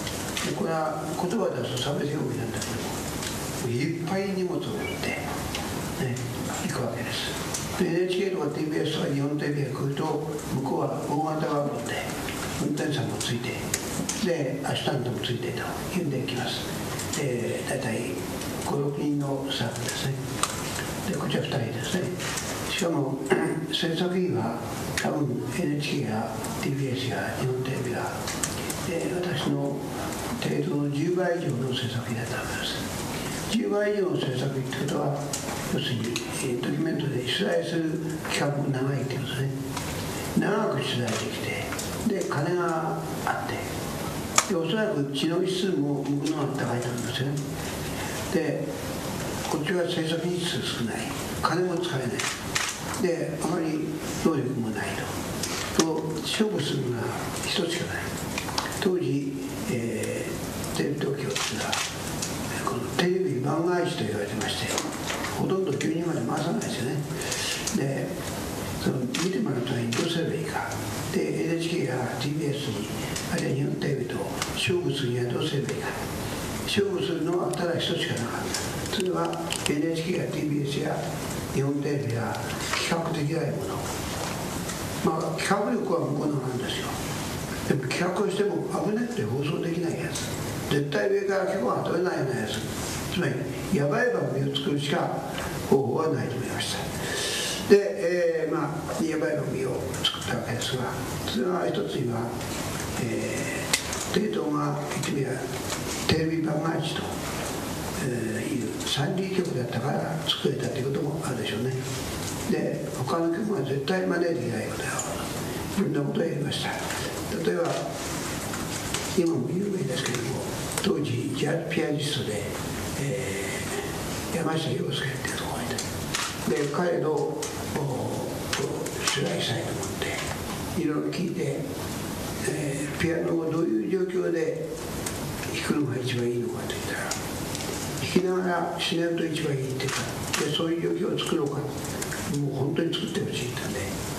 これは言葉で出すと差別表現なんだけどもいっぱい荷物を持って、ね、行くわけです。で NHK とか TBS とか日本テレビが来ると向こうは大型ワゴンで運転手さんもついてでアシスタントもついてというんで行きます。で大体56人のスタッフですね。でこちは2人ですね。しかも 制作費は多分 NHK や TBS や日本テレビが、え私の程度の10倍以上の制作費だと思います。10倍以上の制作費ってことは要するに、えドキュメントで取材する期間も長いっていうことですね。長く取材できてで金があってでおそらく知能指数も向こうの方が高いと思いますよね。でこっちは制作日数少ない。金も使えない。であまり能力もないと。と勝負するのは一つしかない。当時、えーテレビ東京っていうのはこのテレビ番外地と言われてましてほとんど急にまで回さないですよね。でその見てもらうためにどうすればいいか。で NHK や TBS にあるいは日本テレビと勝負するにはどうすればいいか。勝負するのはただ一つしかなかった。それは NHK や TBS や日本テレビが企画できないもの。まあ企画力は向こうのなんですよ。でも企画をしても危ないって放送できないやつ。絶対上から許可が取れないようなやつ。つまりやばい番組を作るしか方法はないと思いました。で、えーまあやばい番組を作ったわけですがそれは一つには、えー、テレ東が言ってみればテレビ番外地と、えーいう三流局だったから作れたということもあるでしょうね。で他の局は絶対真似できないことだよ。いろんなことをやりました。例えば今も有名ですけども当時ジャズピアニストで、えー山下洋介っていうとこがいたで彼の取材したいと思っていろいろ聞いて、えーピアノをどういう状況で弾くのが一番いいのかと言ったら弾きながら自然と一番いいっていうかでそういう状況を作ろうかもう本当に作ってほしいって言ったんで